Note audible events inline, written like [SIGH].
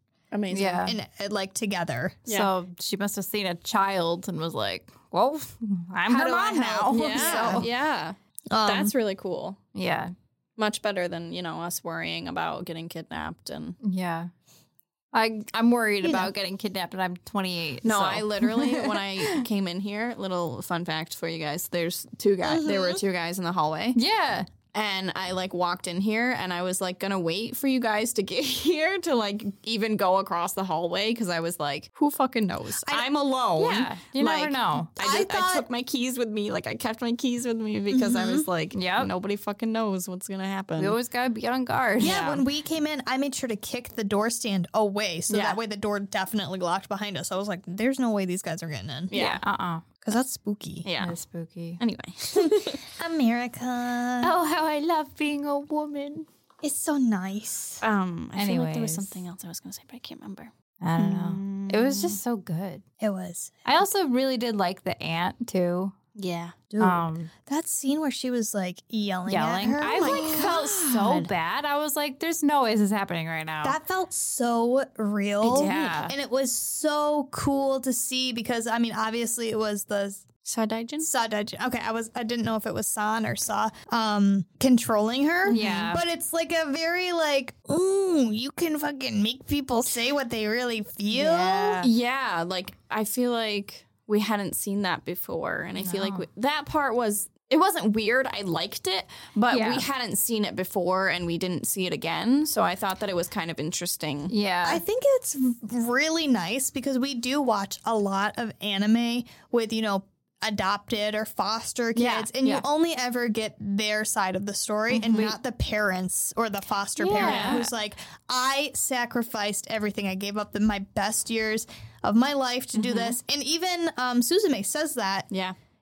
Amazing. yeah. and uh, like together. So she must have seen a child and was like, "Well, I'm How her do I mom now." Oh, help? Yeah. [LAUGHS] So- [LAUGHS] yeah. Um, That's really cool. yeah, Much better than, you know, us worrying about getting kidnapped and yeah. I I'm worried about getting kidnapped, and I'm 28. No, so- I literally [LAUGHS] when I came in here, little fun fact for you guys. There's two guys. There were two guys in the hallway, yeah, and I like walked in here, and I was like gonna wait for you guys to get [LAUGHS] here to like even go across the hallway because I was like, who fucking knows? I, am alone. yeah. You never Like, know. I, I just, I thought- took my keys with me. Like I kept my keys with me because I was like, yeah, Yep. nobody fucking knows what's gonna happen. We always gotta be on guard. yeah, when we came in, I made sure to kick the door stand away so Yeah. that way the door definitely locked behind us. I was like, there's no way these guys are getting in. yeah, Uh uh-uh. uh. Because that's spooky. yeah. spooky. Anyway, America. Oh, how I love being a woman. It's so nice. um, I feel like there was Anyways. something else I was gonna say, but I can't remember. I don't know. It was just so good. It was. I also really did like the aunt too. Yeah. Dude, Um, that scene where she was like yelling, yelling. at her. I like felt so bad. I was like, "There's no way this is happening right now." that felt so real. It did. Yeah. And it was so cool to see because I mean obviously it was the Sadaijin? Saw Daj- okay, I was I didn't know if it was San or Saw um controlling her. Yeah. But it's like a very like, ooh, you can fucking make people say what they really feel. Yeah. Yeah, like I feel like we hadn't seen that before, and I feel like we, that part was it wasn't weird. I liked it, but Yeah. we hadn't seen it before, and we didn't see it again. So I thought that it was kind of interesting. yeah, I think it's really nice because we do watch a lot of anime with, you know, adopted or foster kids, Yeah, and yeah. Mm-hmm. you only ever get their side of the story and not the parents or the foster Yeah. parent who's like, I sacrificed everything. I gave up the, my best years of my life to Mm-hmm. do this. And even um, Suzume says that Yeah,